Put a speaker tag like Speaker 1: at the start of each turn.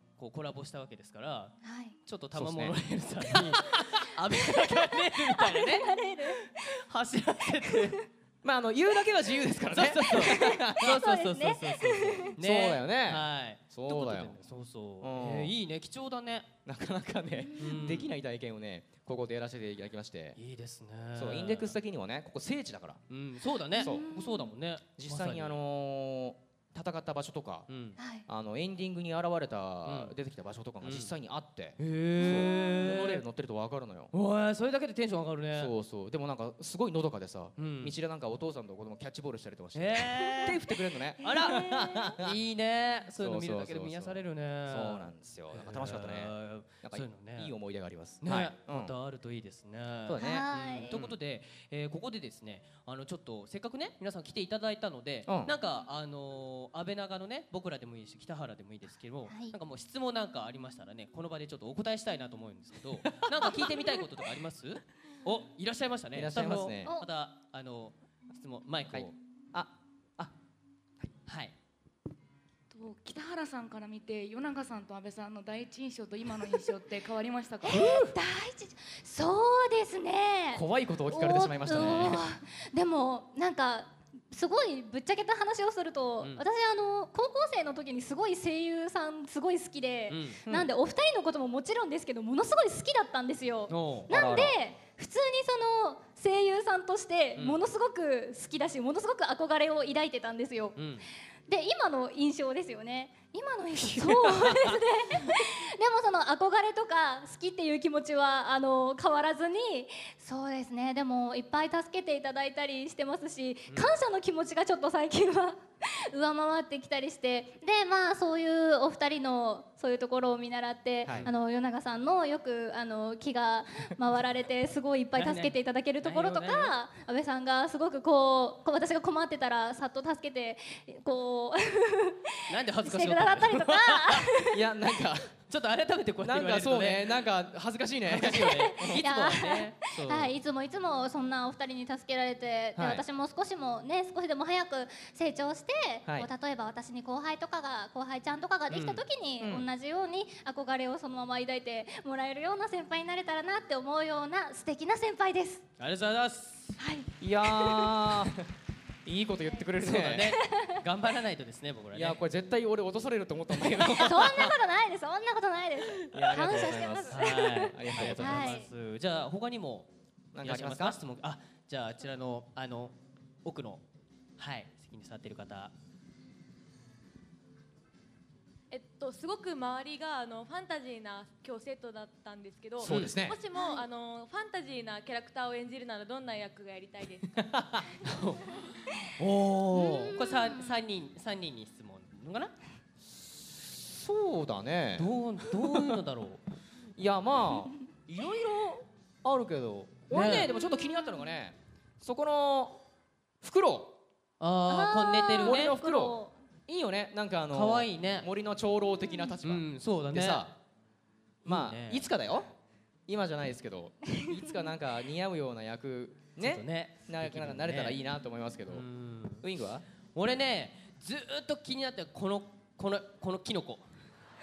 Speaker 1: こうコラボしたわけですから
Speaker 2: はい
Speaker 1: ちょっと玉
Speaker 3: そうっすね
Speaker 1: モノレールさんに 安倍長レールみたいなね 走らせて
Speaker 3: まああの言うだけは自由ですからね。
Speaker 1: そうそうそうそうそうそうそうそう
Speaker 3: そうだよね
Speaker 1: はい
Speaker 3: そうだよ
Speaker 1: ってことでねそうそう、
Speaker 3: うん
Speaker 1: えーいいね貴重だね
Speaker 3: なかなかね、
Speaker 1: うん
Speaker 3: できない体験をね、ここでやらせていただきまして。
Speaker 1: いいですね
Speaker 3: そうインデックス的にもね、ここ聖地だから。
Speaker 1: うんそうだね
Speaker 3: そう
Speaker 1: ここそうだもんね
Speaker 3: 実際にあ
Speaker 1: まさ
Speaker 3: のー戦った場所とか、
Speaker 1: うん
Speaker 2: はい
Speaker 3: あのエンディングに現れた、
Speaker 1: うん
Speaker 3: 出てきた場所とかが実際にあって、
Speaker 1: へ
Speaker 3: モノレー
Speaker 1: え
Speaker 3: ル乗ってると分かるのよ、
Speaker 1: おいそれだけでテンション上がるね
Speaker 3: そうそうでもなんかすごいのどかでさ、
Speaker 1: うん
Speaker 3: 道でなんかお父さんと子供キャッチボールしたりとかして、
Speaker 1: え
Speaker 3: 手振ってくれる のね、
Speaker 1: ー、あらいいねそういうの見るだけで
Speaker 3: そうそうそうそう
Speaker 1: 見癒されるね
Speaker 3: そうなんですよなんか楽しかったね、なんか
Speaker 1: そういうのね
Speaker 3: いい思い出があります
Speaker 1: ね、
Speaker 3: はい、うん
Speaker 1: またあるといいですね
Speaker 3: そうだね
Speaker 2: はい
Speaker 1: ということで、えーここでですねあのちょっとせっかくね皆さん来ていただいたので、
Speaker 3: うん
Speaker 1: なんかあのー、安倍長のね僕らでもいいし北原でもいいですけど、
Speaker 2: はい
Speaker 1: なんかもう質問なんかありましたらねこの場でちょっとお答えしたいなと思うんですけど なんか聞いてみたいこととかあり ますおいらっしゃいましたね
Speaker 3: いらっしゃいますね
Speaker 1: スタッフのまたあの質問マイクを、
Speaker 3: はいああ
Speaker 1: はい
Speaker 4: と北原さんから見て与永さんと安倍さんの第一印象と今の印象って変わりましたか
Speaker 2: 大事そうですね
Speaker 3: 怖いことを聞かれてしまいました
Speaker 2: お
Speaker 3: ね
Speaker 2: っとでもなんかすごいぶっちゃけた話をすると、
Speaker 1: うん
Speaker 2: 私あの高校生の時にすごい声優さんすごい好きで、
Speaker 1: う
Speaker 2: なんでお二人のことももちろんですけどものすごい好きだったんですよ
Speaker 1: ん、。おう
Speaker 2: なんで
Speaker 3: あら
Speaker 2: 普通にその声優さんとして
Speaker 1: うん
Speaker 2: ものすごく好きだし、ものすごく憧れを抱いてたんですよ。
Speaker 1: うん
Speaker 2: で今の印象ですよね今の印象そうですね でもその憧れとか好きっていう気持ちはあの変わらずにそうですねでもいっぱい助けていただいたりしてますし感謝の気持ちがちょっと最近は 上回ってきたりしてでまあそういうお二人のそういうところを見習って、
Speaker 3: はい
Speaker 2: あの与永さんのよくあの気が回られてすごいいっぱい助けていただけるところと
Speaker 1: 何々
Speaker 2: か安倍さんがすごくこうこう私が困ってたらさっと助けてこう
Speaker 1: なんで恥
Speaker 2: し
Speaker 1: ずかし てい
Speaker 2: くださったりと か
Speaker 3: いやなんか
Speaker 1: ちょっと改めてこうやっ
Speaker 3: な
Speaker 1: て言われ
Speaker 3: んか
Speaker 1: る
Speaker 3: そ
Speaker 1: と
Speaker 3: うね
Speaker 1: ね
Speaker 3: なんか恥ずかしいね
Speaker 1: 恥 ずかしいよねいつ
Speaker 2: い
Speaker 1: も
Speaker 2: や
Speaker 1: はねそう
Speaker 2: はい、いつもいつもそんなお二人に助けられて、
Speaker 3: はい
Speaker 2: で私も少しもね少しでも早く成長して、
Speaker 3: はい
Speaker 2: こう例えば私に後輩とかが後輩ちゃんとかができた時に、
Speaker 3: うんうん
Speaker 2: 同じように憧れをそのまま抱いてもらえるような先輩になれたらなって思うような素敵な先輩 です。
Speaker 1: ありがとうございます
Speaker 2: はい
Speaker 3: いやー いいこと言ってくれる
Speaker 1: そうだね頑張らないとですね僕ら
Speaker 3: い
Speaker 1: ね
Speaker 3: やこれ絶対俺落とされると思ったんだけど
Speaker 2: そんなことないです。そんなことないです。
Speaker 3: いやありが
Speaker 2: 感
Speaker 3: とうご
Speaker 2: 謝し
Speaker 3: ざ
Speaker 2: て
Speaker 3: いま
Speaker 2: ますす。
Speaker 1: はい
Speaker 3: ありがとうございます
Speaker 2: は
Speaker 1: ありがとうございます、じゃあ他にも
Speaker 3: なん
Speaker 1: い
Speaker 3: からあ
Speaker 1: っし
Speaker 3: り
Speaker 1: ゃいますす
Speaker 3: ま
Speaker 1: か
Speaker 3: か
Speaker 1: 質問あじゃああちらのあの奥のはい席に座っている方
Speaker 5: えっとすごく周りがあのファンタジーな今日生徒だったんですけど
Speaker 3: そうですね
Speaker 5: もしも、あのファンタジーなキャラクターを演じるならどんな役がやりたいですか
Speaker 3: おおー
Speaker 1: これ三三人三人に質問のかな
Speaker 3: そうだね
Speaker 1: どうどういうのだ ろう
Speaker 3: いやまあいろいろあるけど俺ね
Speaker 1: ね
Speaker 3: でもちょっと気になったのがねそこの袋
Speaker 1: ああこん寝てる
Speaker 3: 森
Speaker 1: ね
Speaker 3: の袋いいよねなんかあの
Speaker 1: 可愛いね
Speaker 3: 森の長老的な立
Speaker 1: う
Speaker 3: 場
Speaker 1: んそうだね
Speaker 3: でさま
Speaker 1: いいね
Speaker 3: あいつかだよ今じゃないですけどいつかなんか似合うような 役
Speaker 1: ちょっと
Speaker 3: ね
Speaker 1: ね
Speaker 3: なんかなんか慣れたらいいなと思いますけ
Speaker 1: け
Speaker 3: ど
Speaker 1: うん
Speaker 3: ウイングは
Speaker 1: 俺ねずーっと気になってこのこのこのキノ コ